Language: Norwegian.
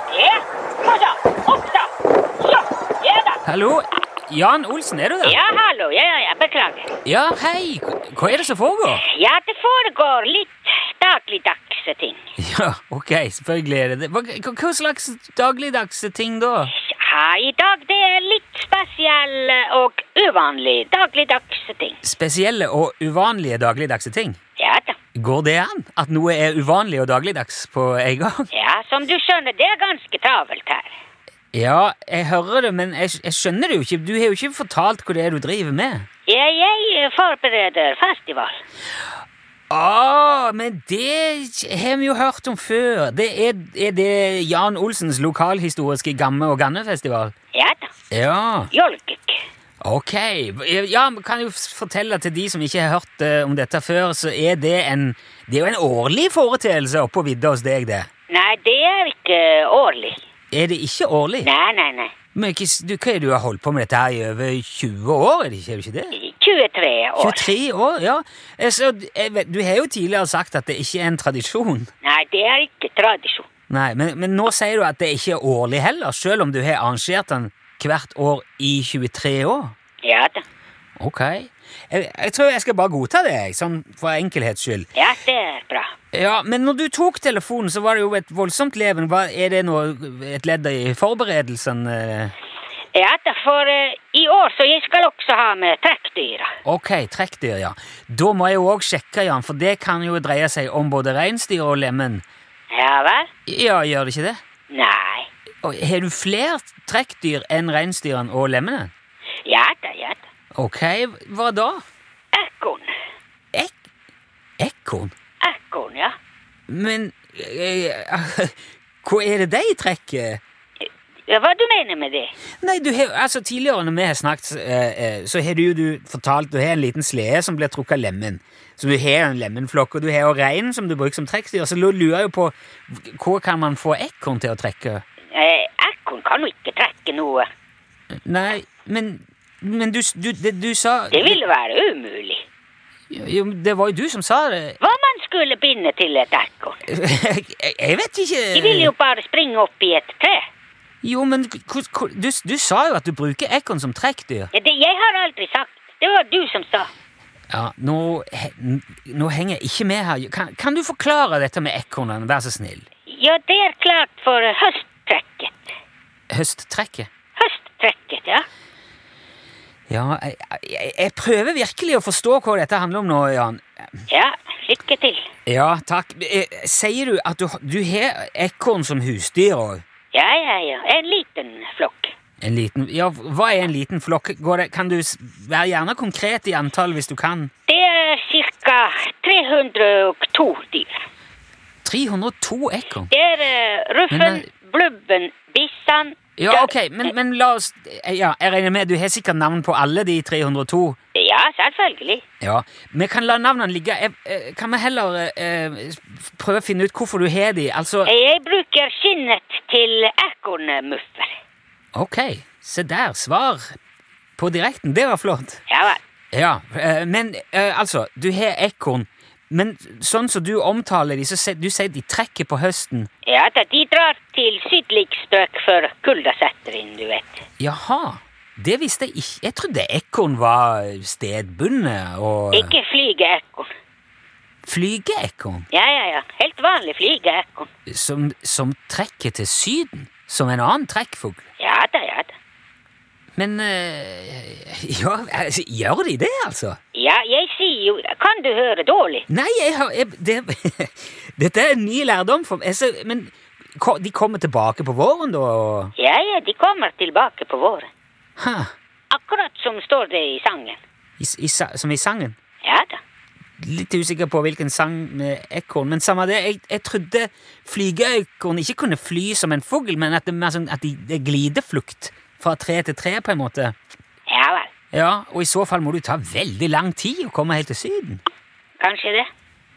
Hallo? Jan Olsen, er du der? Ja, hallo. Ja, ja, ja, beklager. Ja, hei. Hva- Hva er det som foregår? Ja, det foregår litt dagligdagse ting. Ja, ok, selvfølgelig er det det. Hva, hva- hva slags dagligdagse ting da? Ja, i dag det er litt spesiell og uvanlig dagligdagse ting. Spesielle og uvanlige dagligdagse ting? Ja da. Går det an at noe er uvanlig og dagligdags på en gang? Ja, som du skjønner, det er ganske travelt her. Ja, jeg hører det, men jeg, jeg skjønner det jo ikke. Du har jo ikke fortalt hva det er du driver med. Ja, jeg forbereder festival. Ah, men det har vi jo hørt om før. Det er, er det Jan Olsens lokalhistoriske Gamme- og Gannefestival? Ja da. Ja. Jolkik. Ok. Ja, men kan jeg jo f- fortelle til de som ikke har hørt eh, om dette før, så er det en Det er jo en årlig foreteelse oppe på vidda hos deg, det. Nei, det er ikke årlig. Er det ikke årlig? Nei, nei, nei. Men hva, s- du, hva er det du har holdt på med dette her i over 20 år? Er det ikke, er det ikke det? 23 år. 23 år, ja. Eh, Så, jeg vet- du har jo tidligere sagt at det ikke er en tradisjon. Nei, det er ikke tradisjon. Nei, men, men nå sier du at det ikke er årlig heller, selv om du har arrangert den hvert år i 23 år. Ja da. Ok. Jeg, jeg tror jeg skal bare godta det, jeg, sånn for enkelhets skyld. Ja, det er bra. Ja, Men når du tok telefonen, så var det jo et voldsomt leven. Hva, er det noe, et ledd i forberedelsen? eh? Ja da, for eh, i år så jeg skal også ha med trekkdyra. Ok, trekkdyr, ja. Da må jeg jo òg sjekke, Jan, for det kan jo dreie seg om både reinsdyr og lemen. Ja vel? Ja, gjør det ikke det? Nei. Og Har du flere trekkdyr enn reinsdyrene og lemmene? Ja da, ja da. Ok, hva da? Ekorn. Ek ekorn? Ekorn, ja. Men eh, Hva er det de trekker? Ja, Hva du mener med det? Nei, du har, altså Tidligere når vi har snakket, eh, eh, så har du, du fortalt du har en liten slede som blir trukket lemen. Så du har en lemenflokk, og du har jo reinen som du bruker som trekkstyr. Så lu- lurer jeg jo på hva kan man få ekorn til å trekke? Eh, Ekorn kan jo ikke trekke noe. Nei, men, men du, s- du, det, du sa Det ville være umulig. Jo, men det var jo du som sa det. Hva man skulle binde til et ekorn? Jeg, jeg vet ikke De vil jo bare springe opp i et tre. Jo, men hvor- hvor- du, s- du sa jo at du bruker ekorn som trekkdyr. Ja, det, jeg har aldri sagt. Det var du som sa. Ja, nå, he, n- nå henger jeg ikke med her. Kan, kan du forklare dette med ekornene, vær så snill? Ja, det er klart for høsttrekket. Høsttrekket? Høsttrekket, ja. Ja, jeg, jeg, jeg prøver virkelig å forstå hva dette handler om nå, Jan. Ja, lykke til. Ja, takk. Eh, Sier du at du, du har ekorn som husdyr òg? Ja, ja, ja. En liten flokk. En liten Ja, hva er en liten flokk? Går det, kan du s- være gjerne konkret i antall hvis du kan? Det er ca. 302 dyr. 302 ekorn? Det er eh, ruffen, Men, blubben, bissan Ja, ok, men, men la oss eh, Ja, jeg regner med du har sikkert navn på alle de 302? Ja, selvfølgelig. Ja, Vi kan la navnene ligge. Jeg, eh, kan vi heller eh, eh, prøve å finne ut hvorfor du har de? Altså, Jeg bruker skinnet til ekornmuffer. ok, se der. Svar på direkten. Det var flott. Ja vel. Ja, eh, men eh, altså, du har ekorn. Men sånn som du omtaler de, så sier du sier de trekker på høsten. Ja da, de drar til sydlig strøk før kulda setter inn, du vet. Jaha. Det visste jeg ikke. Jeg trodde ekorn var stedbundet og Ikke flygeekorn. Flygeekorn Ja, ja, ja. Helt vanlig flygeekorn. som, som trekker til Syden som en annen trekkfugl. Ja da, ja da. Men eh, ja, altså, gjør de det, altså? Ja, jeg sier jo Kan du høre dårlig? Nei, jeg har jeg, det, Dette er en ny lærdom for meg. Altså, men ko- de kommer tilbake på våren, da? og- Ja, ja, de kommer tilbake på våren. Hæ? Akkurat som står det i sangen. I, s- i, sa- som i sangen? Ja da. Litt usikker på hvilken sang med ekorn, men samme det. Jeg, jeg trodde flygeekorn ikke kunne fly som en fugl, men at det er mer sånn at de, det er glideflukt fra tre til tre, på en måte. Ja vel. Ja, Og i så fall må det jo ta veldig lang tid å komme helt til Syden. Kanskje det.